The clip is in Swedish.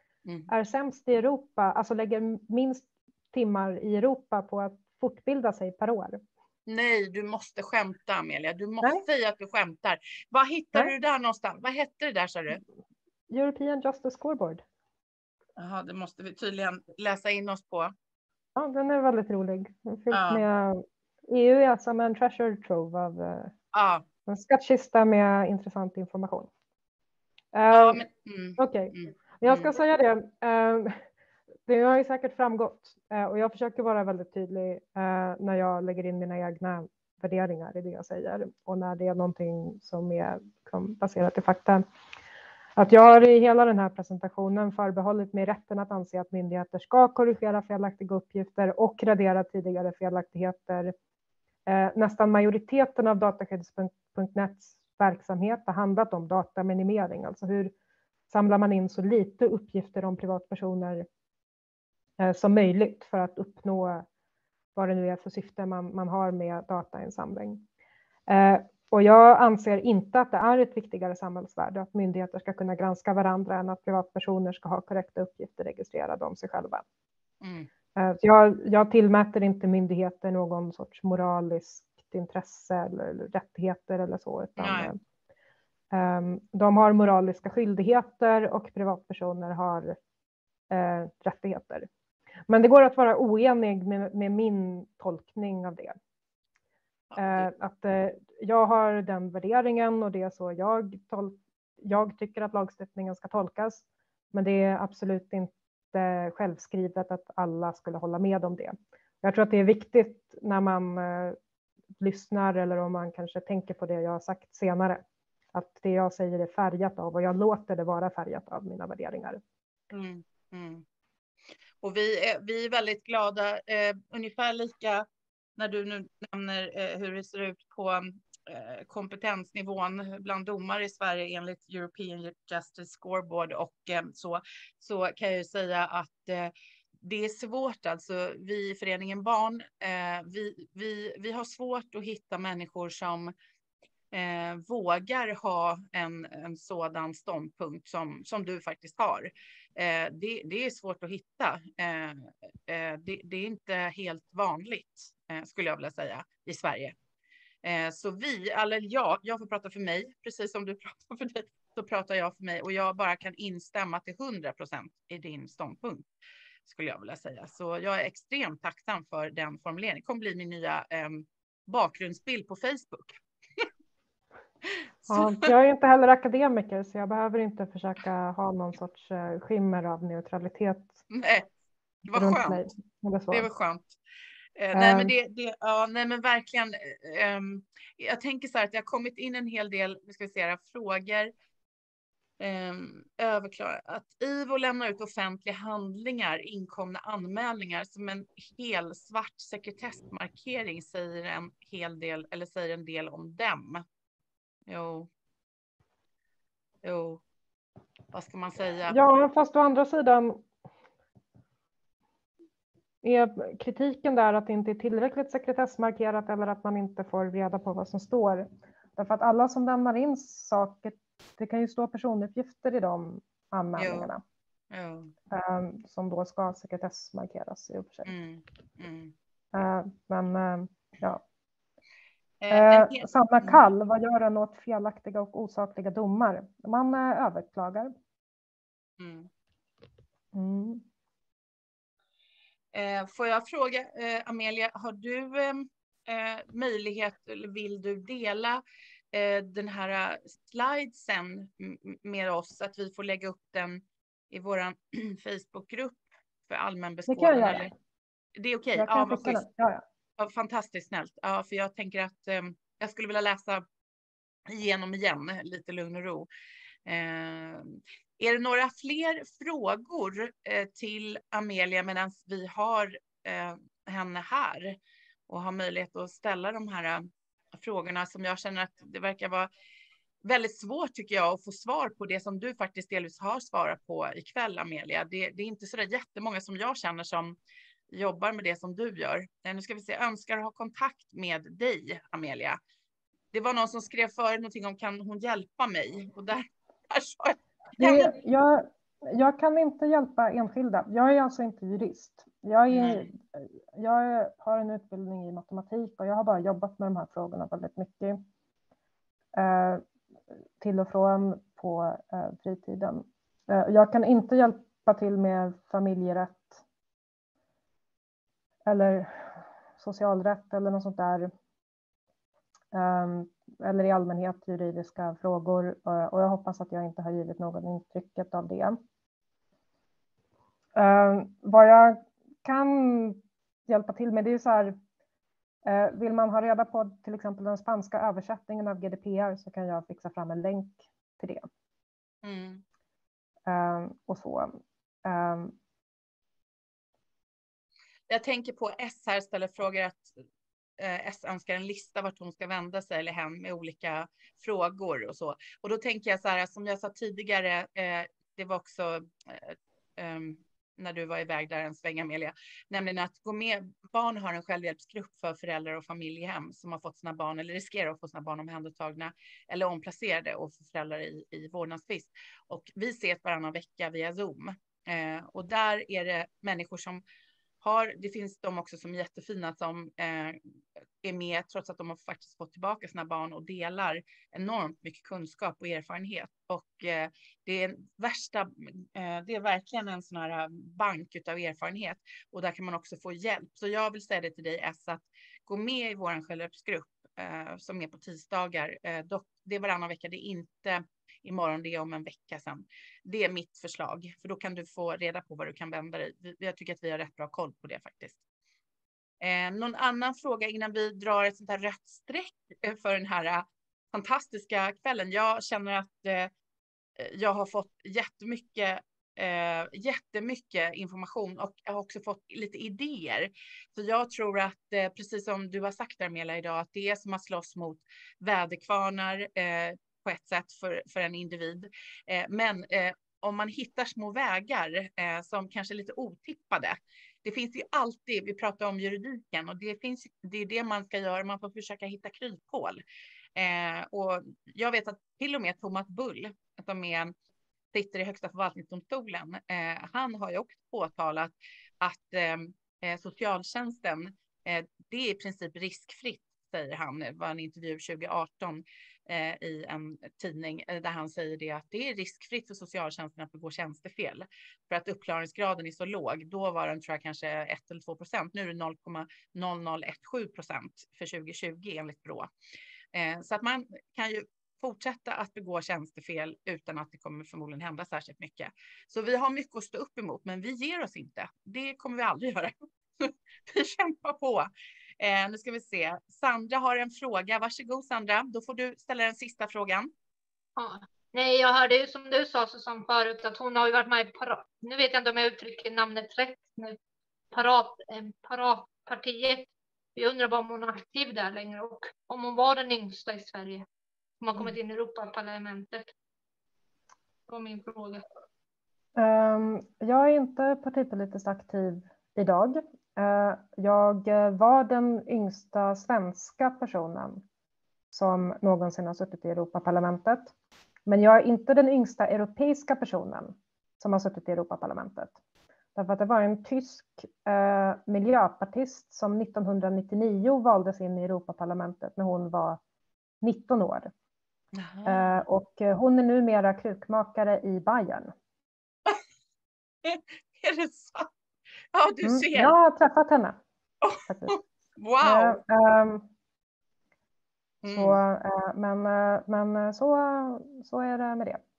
mm. är sämst i Europa, alltså lägger minst timmar i Europa på att fortbilda sig per år. Nej, du måste skämta Amelia. Du måste Nej. säga att du skämtar. Vad hittar Nej. du där någonstans? Vad hette det där sa du? European Justice Scoreboard. Jaha, det måste vi tydligen läsa in oss på. Ja, den är väldigt rolig. Den ja. med EU är som en treasure trove av eh, ja. en skattkista med intressant information. Ja, uh, mm. Okej, okay. mm. jag ska mm. säga det. Uh, det har ju säkert framgått eh, och jag försöker vara väldigt tydlig eh, när jag lägger in mina egna värderingar i det jag säger och när det är någonting som är liksom, baserat i fakta. Att jag har i hela den här presentationen förbehållit mig rätten att anse att myndigheter ska korrigera felaktiga uppgifter och radera tidigare felaktigheter. Eh, nästan majoriteten av dataskydds.nets verksamhet har handlat om dataminimering, alltså hur samlar man in så lite uppgifter om privatpersoner Eh, som möjligt för att uppnå vad det nu är för syfte man, man har med datainsamling. Eh, och jag anser inte att det är ett viktigare samhällsvärde att myndigheter ska kunna granska varandra än att privatpersoner ska ha korrekta uppgifter registrerade om sig själva. Mm. Eh, jag, jag tillmäter inte myndigheter någon sorts moraliskt intresse eller rättigheter eller så, utan um, de har moraliska skyldigheter och privatpersoner har uh, rättigheter. Men det går att vara oenig med, med min tolkning av det. Eh, att eh, jag har den värderingen och det är så jag, jag tycker att lagstiftningen ska tolkas. Men det är absolut inte självskrivet att alla skulle hålla med om det. Jag tror att det är viktigt när man eh, lyssnar eller om man kanske tänker på det jag har sagt senare. Att det jag säger är färgat av och jag låter det vara färgat av mina värderingar. Mm, mm. Och vi är, vi är väldigt glada, eh, ungefär lika när du nu nämner eh, hur det ser ut på eh, kompetensnivån bland domare i Sverige enligt European Justice Scoreboard och eh, så, så kan jag ju säga att eh, det är svårt, alltså vi i föreningen Barn, vi, vi, vi har svårt att hitta människor som eh, vågar ha en, en sådan ståndpunkt som, som du faktiskt har. Eh, det, det, är svårt att hitta. Eh, det, det, är inte helt vanligt, skulle jag vilja säga, i Sverige. Eh, så vi, eller jag, jag får prata för mig, precis som du pratar för dig, så pratar jag för mig och jag bara kan instämma till 100 procent i din ståndpunkt skulle jag vilja säga. Så jag är extremt tacksam för den formuleringen. Det kommer bli min nya eh, bakgrundsbild på Facebook. ja, jag är inte heller akademiker så jag behöver inte försöka ha någon sorts eh, skimmer av neutralitet. Nej, det var skönt. Mig. Det var skönt. Eh, nej, men det, det, ja, nej, men verkligen. Eh, jag tänker så här att det har kommit in en hel del, nu ska vi se här, frågor eh, överklara att IVO lämnar ut offentliga handlingar, inkomna anmälningar som en hel svart sekretessmarkering säger en hel del eller säger en del om dem. Jo. Jo. Vad ska man säga? Ja, fast å andra sidan är kritiken där att det inte är tillräckligt sekretessmarkerat eller att man inte får reda på vad som står. Därför att alla som lämnar in saker det kan ju stå personuppgifter i de anmälningarna. Jo. Um, som då ska sekretessmarkeras i och för sig. Mm. Mm. Uh, men uh, ja. Uh, Sanna mm. Kall, vad gör en åt felaktiga och osakliga domar? Man överklagar. Mm. Mm. Får jag fråga, Amelia, har du möjlighet eller vill du dela Eh, den här eh, slidesen med oss, att vi får lägga upp den i vår Facebookgrupp för allmän beskådan. Det kan jag göra. Det är okej? Okay. Ja, vad Ja, ja. ja, fantastiskt snällt. Ja, för jag tänker att eh, jag skulle vilja läsa igenom igen, lite lugn och ro. Eh, är det några fler frågor eh, till Amelia medan vi har eh, henne här och har möjlighet att ställa de här eh, frågorna som jag känner att det verkar vara väldigt svårt tycker jag att få svar på det som du faktiskt delvis har svarat på ikväll Amelia. Det, det är inte så där jättemånga som jag känner som jobbar med det som du gör. Nu ska vi se, önskar ha kontakt med dig Amelia. Det var någon som skrev för någonting om kan hon hjälpa mig? Och där, där sa jag, jag, jag kan inte hjälpa enskilda. Jag är alltså inte jurist. Jag, är, jag har en utbildning i matematik och jag har bara jobbat med de här frågorna väldigt mycket. Eh, till och från på eh, fritiden. Eh, jag kan inte hjälpa till med familjerätt eller socialrätt eller något sånt där. Ehm, eller i allmänhet juridiska frågor eh, och jag hoppas att jag inte har givit någon intrycket av det. Ehm, vad jag kan hjälpa till med det är så här, eh, vill man ha reda på till exempel den spanska översättningen av GDPR så kan jag fixa fram en länk till det. Mm. Och så. Jag tänker på S här ställer frågor att eh, Eh, S önskar en lista vart hon ska vända sig eller hem med olika frågor och så. Och då tänker jag så här, som jag sa tidigare, eh, det var också eh, ehm, när du var iväg där en sväng, Amelia, nämligen att gå med. Barn har en självhjälpsgrupp för föräldrar och familjehem som har fått sina barn eller riskerar att få sina barn omhändertagna eller omplacerade och för föräldrar i, i vårdnadstvist. Och vi ses varannan vecka via Zoom eh, och där är det människor som har, det finns de också som är jättefina som eh, är med trots att de har faktiskt fått tillbaka sina barn och delar enormt mycket kunskap och erfarenhet. Och eh, det är värsta, eh, det är verkligen en sån här eh, bank av erfarenhet och där kan man också få hjälp. Så jag vill säga det till dig S att gå med i vår självhjälpsgrupp eh, som är på tisdagar. Eh, dock, det är varannan vecka, det är inte imorgon, det är om en vecka sedan. Det är mitt förslag, för då kan du få reda på vad du kan vända dig. Jag tycker att vi har rätt bra koll på det faktiskt. Eh, någon annan fråga innan vi drar ett sånt här rött streck eh, för den här eh, fantastiska kvällen. Jag känner att eh, jag har fått jättemycket eh, jättemycket information och jag har också fått lite idéer. Så jag tror att, eh, precis som du har sagt Armela idag, att det är som att slåss mot väderkvarnar, eh, på ett sätt för, för en individ. Eh, men eh, om man hittar små vägar eh, som kanske är lite otippade. Det finns ju alltid, vi pratar om juridiken och det finns, det är det man ska göra, man får försöka hitta kryphål. Eh, och jag vet att till och med Thomas Bull, som är, sitter i Högsta förvaltningsdomstolen, eh, han har ju också påtalat att eh, eh socialtjänsten, eh, det är i princip riskfritt, säger han. Det var en intervju 2018 Eh, i en tidning eh, där han säger det att det är riskfritt för socialtjänsten att begå tjänstefel för att uppklaringsgraden är så låg. Då var den tror jag kanske 1 eller 2 procent. Nu är det 0,0017 procent för 2020 enligt Brå. Eh, så att man kan ju fortsätta att begå tjänstefel utan att det kommer förmodligen hända särskilt mycket. Så vi har mycket att stå upp emot, men vi ger oss inte. Det kommer vi aldrig göra. vi kämpar på. Eh, nu ska vi se. Sandra har en fråga. Varsågod Sandra. Då får du ställa den sista frågan. Ja. Nej, jag hörde ju som du sa Susanne förut att hon har ju varit med i parat. Nu vet jag inte om jag uttrycker namnet rätt nu. Parat, eh, paratpartiet. Jag undrar bara om hon är aktiv där längre och om hon var den yngsta i Sverige som har kommit mm. in i Europaparlamentet. Det var min fråga. Um, jag är inte partipolitiskt aktiv idag. Uh, jag var den yngsta svenska personen som någonsin har suttit i Europaparlamentet. Men jag är inte den yngsta europeiska personen som har suttit i Europaparlamentet. Därför att det var en tysk eh, miljöpartist som 1999 valdes in i Europaparlamentet när hon var 19 år. Eh, och eh, hon är numera krukmakare i Bayern. är det sant? Ja, du mm, ser. jag har träffat henne. Oh, wow! Um, så, uh, men men så, så är det med det.